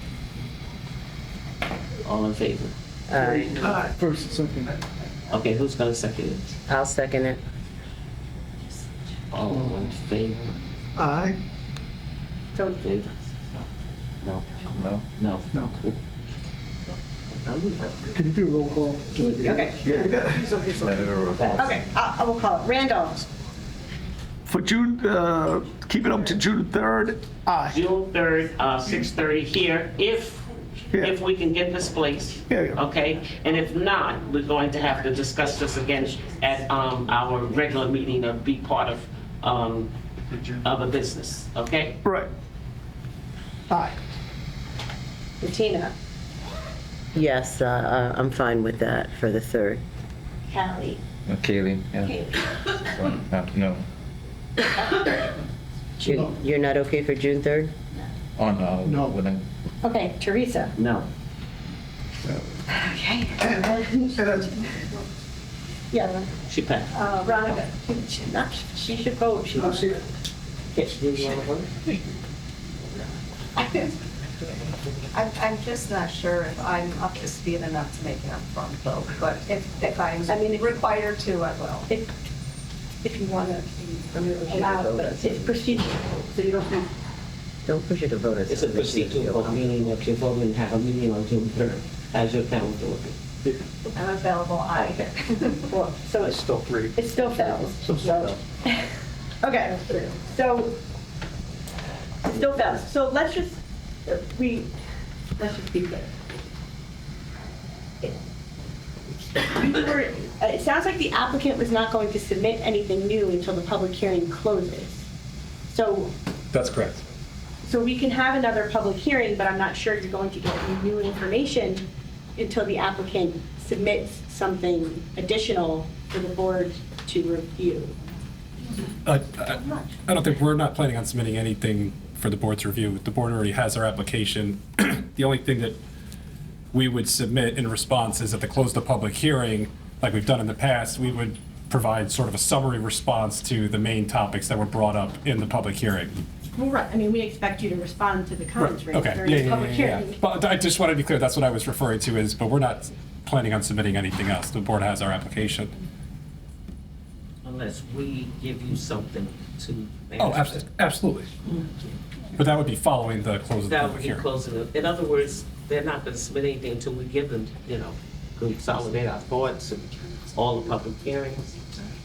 All in favor? All right, Aye, First and second. Okay, who's gonna second it? I'll second it. All in favor? Aye, Favor? No. No. No. no. Can you do a roll call? Okay, okay, I I will call it. Randall? For June, uh, keep it up to June 3rd. Aye. June third, uh, six thirty here, if, if we can get this place. Yeah, yeah. Okay, and if not, we're going to have to discuss this again at, um, our regular meeting and be part of, um, of a business, okay? Right. Aye. Bettina? Yes, uh, uh, I'm fine with that for the 3rd. Callie? Kaylee, yeah. Uh, No, You're, you're not okay for June 3rd? oh, no. No. wouldn't- Okay, Teresa? No. Okay. Yeah, She passed. uh, Veronica, she- she- not- she should vote. She I'll see. I'm, I'm just not sure if I'm up to speed enough to make an upfront vote, but if, if I'm I mean, if- required to, I will. If, if you want to allow, but it's procedure, so you don't have Don't push it to vote. It's a procedural meeting, if you're voting, have a meeting on June third, as your calendar will be. I'm available either. Well, so it's still three. It still fails. So- Okay, so, it still fails. So let's just, we, let's just be clear. It we were- uh, it sounds like the applicant was not going to submit anything new until the public hearing closes. So, That's correct. so we can have another public hearing, but I'm not sure you're going to get any new information until the applicant submits something additional for the board to review. I I- Uh, I don't think, we're not planning on submitting anything for the board's review. The board already has our application. The only thing that we would submit in response is at the close of the public hearing, like we've done in the past, we would provide sort of a summary response to the main topics that were brought up in the public hearing. Well, right, I mean, we expect you to respond to the comments raised Okay, during yeah, the yeah, public yeah, yeah. hearing. But I just wanted to be clear, that's what I was referring to is, but we're not planning on submitting anything else. The board has our application. Unless we give you something to. Oh, abso- absolutely. But that would be following the close of the That public would be hearing. closing it. In other words, they're not gonna submit anything until we give them, you know, consolidate our thoughts and all the public hearings